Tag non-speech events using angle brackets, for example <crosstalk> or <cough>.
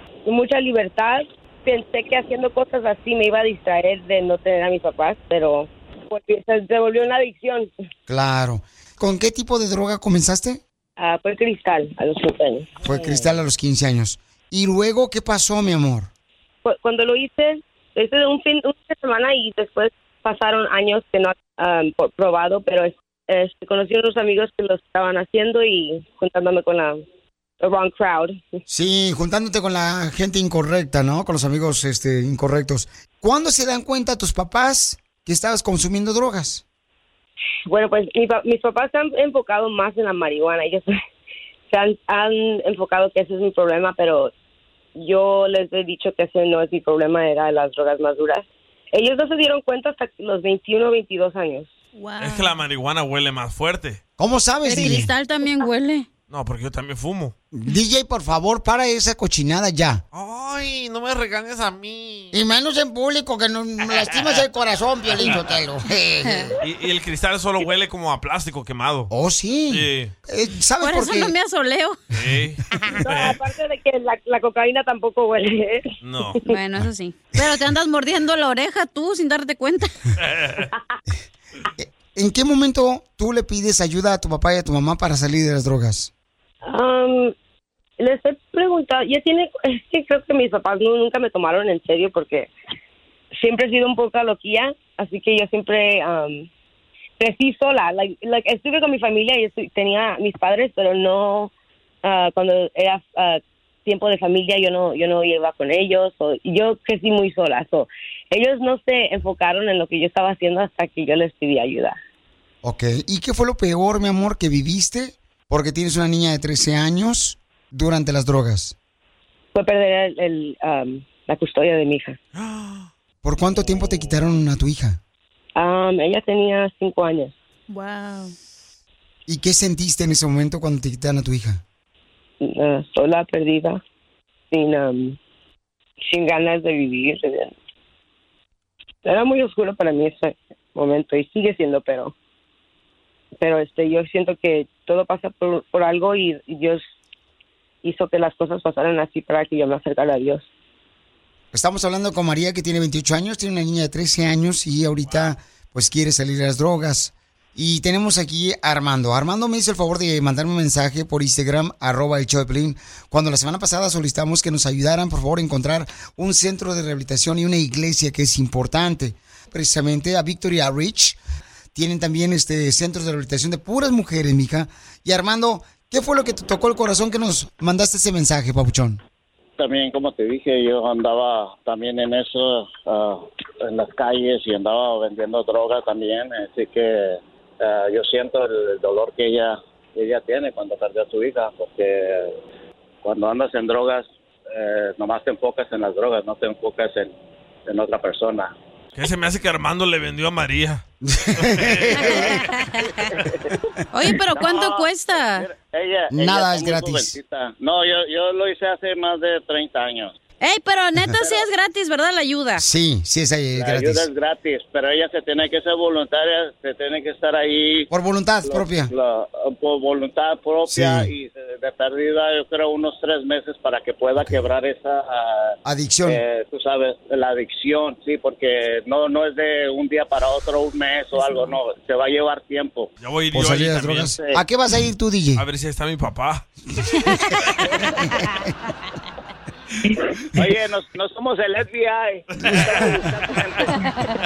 mucha libertad. Pensé que haciendo cosas así me iba a distraer de no tener a mis papás, pero volvió- se se volvió una adicción. Claro. ¿Con qué tipo de droga comenzaste? Ah, fue cristal a los 15 años. Fue cristal a los 15 años. ¿Y luego qué pasó, mi amor? Cu- cuando lo hice, lo hice de un fin, un fin de semana y después pasaron años que no había um, po- probado, pero es- este, conocí unos amigos que lo estaban haciendo y juntándome con la the wrong crowd. <laughs> Sí, juntándote con la gente incorrecta, ¿no? Con los amigos este, incorrectos. ¿Cuándo se dan cuenta tus papás que estabas consumiendo drogas? Bueno, pues mi pa- mis papás se han enfocado más en la marihuana. Ellos <laughs> se han, han enfocado que ese es mi problema, pero yo les he dicho que ese no es mi problema, era las drogas más duras. Ellos no se dieron cuenta hasta los 21 o 22 años. Ah. Es que la marihuana huele más fuerte. ¿Cómo sabes, El DJ? cristal también huele. No, porque yo también fumo. DJ, por favor, para esa cochinada ya. Ay, no me regañes a mí. Y menos en público, que nos lastimas el corazón, Piolín <laughs> Sotelo. Eh, Y, y el cristal solo huele como a plástico quemado. Oh, sí. Eh, Por, eso no me asoleo. Sí. Eh, Aparte de que la, la cocaína tampoco huele. ¿eh? No. Bueno, eso sí. Pero te andas mordiendo la oreja tú sin darte cuenta. ¿En qué momento tú le pides ayuda a tu papá y a tu mamá para salir de las drogas? Um, les he preguntado, ya tiene, es que creo que mis papás nu- nunca me tomaron en serio porque siempre he sido un poco loquía, así que yo siempre um, crecí sola. Like, like, estuve con mi familia y estu- tenía a mis padres, pero no ah, cuando era ah, tiempo de familia yo no yo no iba con ellos. o- yo crecí muy sola. so, ellos no se enfocaron en lo que yo estaba haciendo hasta que yo les pedí ayuda. Ok, ¿y qué fue lo peor, mi amor, que viviste? Porque tienes una niña de 13 años durante las drogas. Fue perder el- el, um, la custodia de mi hija. ¿Por cuánto tiempo te quitaron a tu hija? Um, ella tenía cinco años. Wow. ¿Y qué sentiste en ese momento cuando te quitaron a tu hija? Ah, sola, perdida, sin, um, sin ganas de vivir. Era muy oscuro para mí ese momento y sigue siendo, pero pero este yo siento que todo pasa por, por algo y, y Dios hizo que las cosas pasaran así para que yo me acercara a Dios. Estamos hablando con María que tiene 28 años, tiene una niña de 13 años y ahorita pues quiere salir de las drogas. Y tenemos aquí a Armando. Armando me hizo el favor de mandarme un mensaje por Instagram, arroba el show de Piolín, Cuando la semana pasada solicitamos que nos ayudaran, por favor, a encontrar un centro de rehabilitación y una iglesia que es importante. Precisamente a Victoria Rich. Tienen también este centros de rehabilitación de puras mujeres, mija. Y Armando, ¿qué fue lo que te tocó el corazón que nos mandaste ese mensaje, papuchón? También, como te dije, yo andaba también en eso, ah, en las calles y andaba vendiendo droga también, así que ah, yo siento el, el dolor que ella, que ella tiene cuando perdió a su hija, porque cuando andas en drogas, eh, nomás te enfocas en las drogas, no te enfocas en, en otra persona. Que se me hace que Armando le vendió a María. Oye, pero ¿cuánto No, cuesta? Ella, ella está Nada es muy gratis. jovencita. No, yo, yo lo hice hace más de 30 años. Ey, pero neta <laughs> sí es gratis, ¿verdad? La ayuda. Sí, sí es ahí, La gratis. ayuda es gratis, pero ella se tiene que ser voluntaria, se tiene que estar ahí. Por voluntad propia. la- por voluntad propia Sí. y eh, de perdida, yo creo, unos tres meses para que pueda quebrar esa. ah, Adicción. eh, tú sabes, la adicción, sí, porque no, no es de un día para otro, un mes o algo, no, se va a llevar tiempo. Ya voy a ir Por yo salir allí de las también. drogas. ¿A qué vas a ir tú, DJ? A ver si está mi papá. Oye, no, no somos el FBI.